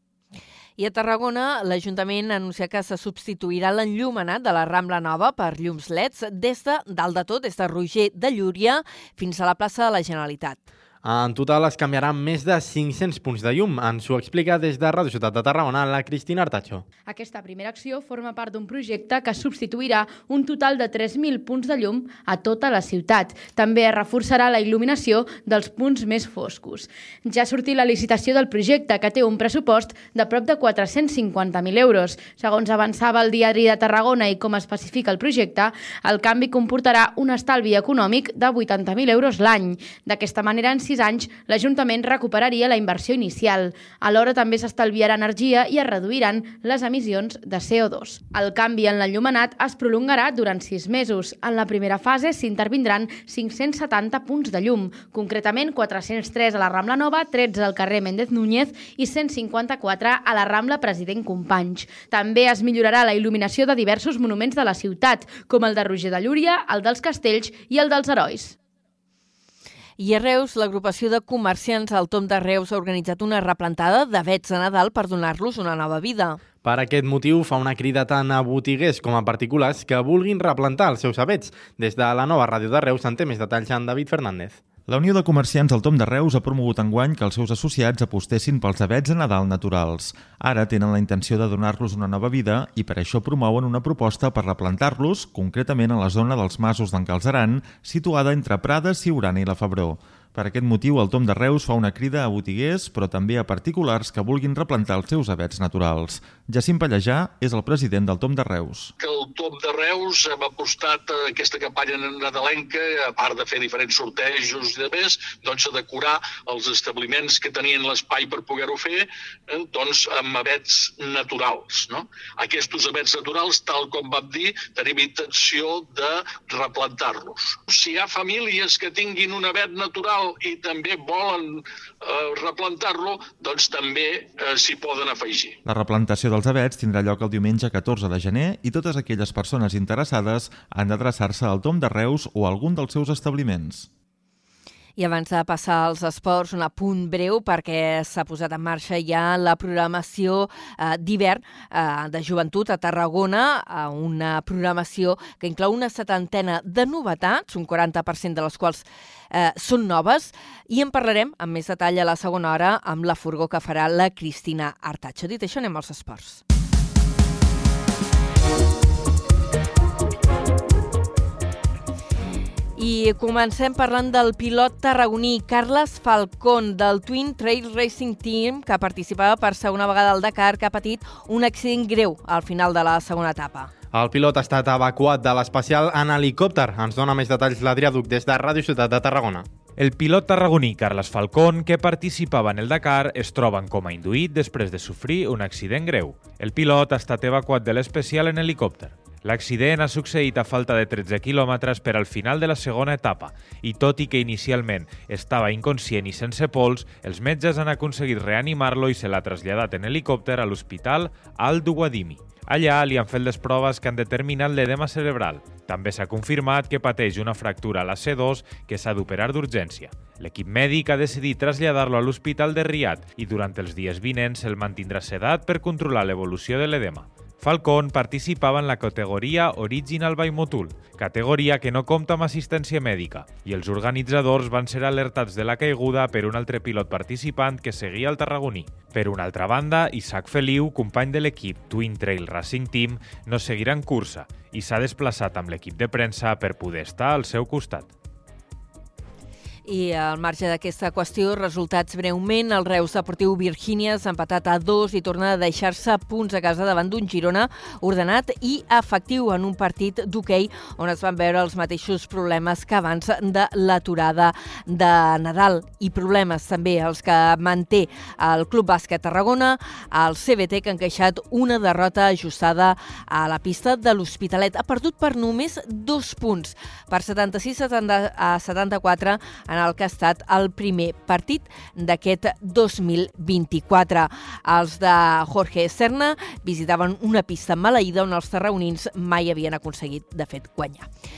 I a Tarragona, l'Ajuntament anuncia que se substituirà l'enllumenat de la Rambla Nova per llums leds des de dalt de tot, des de Roger de Llúria fins a la plaça de la Generalitat. En total es canviaran més de 500 punts de llum. Ens ho explica des de Ràdio Ciutat de Tarragona la Cristina Artacho. Aquesta primera acció forma part d'un projecte que substituirà un total de 3.000 punts de llum a tota la ciutat. També es reforçarà la il·luminació dels punts més foscos. Ja ha sortit la licitació del projecte, que té un pressupost de prop de 450.000 euros. Segons avançava el diari de Tarragona i com especifica el projecte, el canvi comportarà un estalvi econòmic de 80.000 euros l'any. D'aquesta manera, en sis anys, l'Ajuntament recuperaria la inversió inicial. Alhora també s'estalviarà energia i es reduiran les emissions de CO2. El canvi en l'enllumenat es prolongarà durant sis mesos. En la primera fase s'intervindran 570 punts de llum, concretament 403 a la Rambla Nova, 13 al carrer Méndez Núñez i 154 a la Rambla President Companys. També es millorarà la il·luminació de diversos monuments de la ciutat, com el de Roger de Llúria, el dels Castells i el dels Herois. I a Reus, l'agrupació de comerciants al Tom de Reus ha organitzat una replantada d'avets de Nadal per donar-los una nova vida. Per aquest motiu fa una crida tant a botiguers com a particulars que vulguin replantar els seus avets. Des de la nova ràdio de Reus en té més detalls en David Fernández. La Unió de Comerciants al Tom de Reus ha promogut enguany que els seus associats apostessin pels avets de Nadal naturals. Ara tenen la intenció de donar-los una nova vida i per això promouen una proposta per replantar-los, concretament a la zona dels masos d'en Calzaran, situada entre Prades, Siurana i la Febró. Per aquest motiu, el Tom de Reus fa una crida a botiguers, però també a particulars que vulguin replantar els seus avets naturals. Jacint Pallejà és el president del Tom de Reus. Que el Tom de Reus hem apostat a aquesta campanya nadalenca, a part de fer diferents sortejos i de més, doncs a decorar els establiments que tenien l'espai per poder-ho fer eh, doncs amb avets naturals. No? Aquests avets naturals, tal com vam dir, tenim intenció de replantar-los. Si hi ha famílies que tinguin un avet natural i també volen eh, replantar-lo, doncs també eh, s'hi poden afegir. La replantació dels avets tindrà lloc el diumenge 14 de gener i totes aquelles persones interessades han d'adreçar-se al Tom de Reus o a algun dels seus establiments. I abans de passar als esports, un apunt breu perquè s'ha posat en marxa ja la programació eh, d'hivern eh, de joventut a Tarragona, eh, una programació que inclou una setantena de novetats, un 40% de les quals eh, són noves, i en parlarem amb més detall a la segona hora amb la furgó que farà la Cristina Artacho. Dit això, anem als esports. I comencem parlant del pilot tarragoní Carles Falcón del Twin Trail Racing Team que participava per segona vegada al Dakar que ha patit un accident greu al final de la segona etapa. El pilot ha estat evacuat de l'especial en helicòpter. Ens dona més detalls l'Adrià Duc des de Ràdio Ciutat de Tarragona. El pilot tarragoní Carles Falcón, que participava en el Dakar, es troba en coma induït després de sofrir un accident greu. El pilot ha estat evacuat de l'especial en helicòpter. L'accident ha succeït a falta de 13 quilòmetres per al final de la segona etapa i tot i que inicialment estava inconscient i sense pols, els metges han aconseguit reanimar-lo i se l'ha traslladat en helicòpter a l'hospital Al-Duwadimi. Allà li han fet les proves que han determinat l'edema cerebral. També s'ha confirmat que pateix una fractura a la C2 que s'ha d'operar d'urgència. L'equip mèdic ha decidit traslladar-lo a l'hospital de Riad i durant els dies vinents el mantindrà sedat per controlar l'evolució de l'edema. Falcón participava en la categoria Original by Motul, categoria que no compta amb assistència mèdica, i els organitzadors van ser alertats de la caiguda per un altre pilot participant que seguia el tarragoní. Per una altra banda, Isaac Feliu, company de l'equip Twin Trail Racing Team, no seguirà en cursa i s'ha desplaçat amb l'equip de premsa per poder estar al seu costat. I al marge d'aquesta qüestió, resultats breument, el Reus Deportiu Virgínia s'ha empatat a dos i torna a deixar-se punts a casa davant d'un Girona ordenat i efectiu en un partit d'hoquei on es van veure els mateixos problemes que abans de l'aturada de Nadal. I problemes també els que manté el Club Bàsquet Tarragona, el CBT que han queixat una derrota ajustada a la pista de l'Hospitalet. Ha perdut per només dos punts, per 76 a 74 en el que ha estat el primer partit d'aquest 2024. Els de Jorge Serna visitaven una pista maleïda on els tarraonins mai havien aconseguit, de fet, guanyar.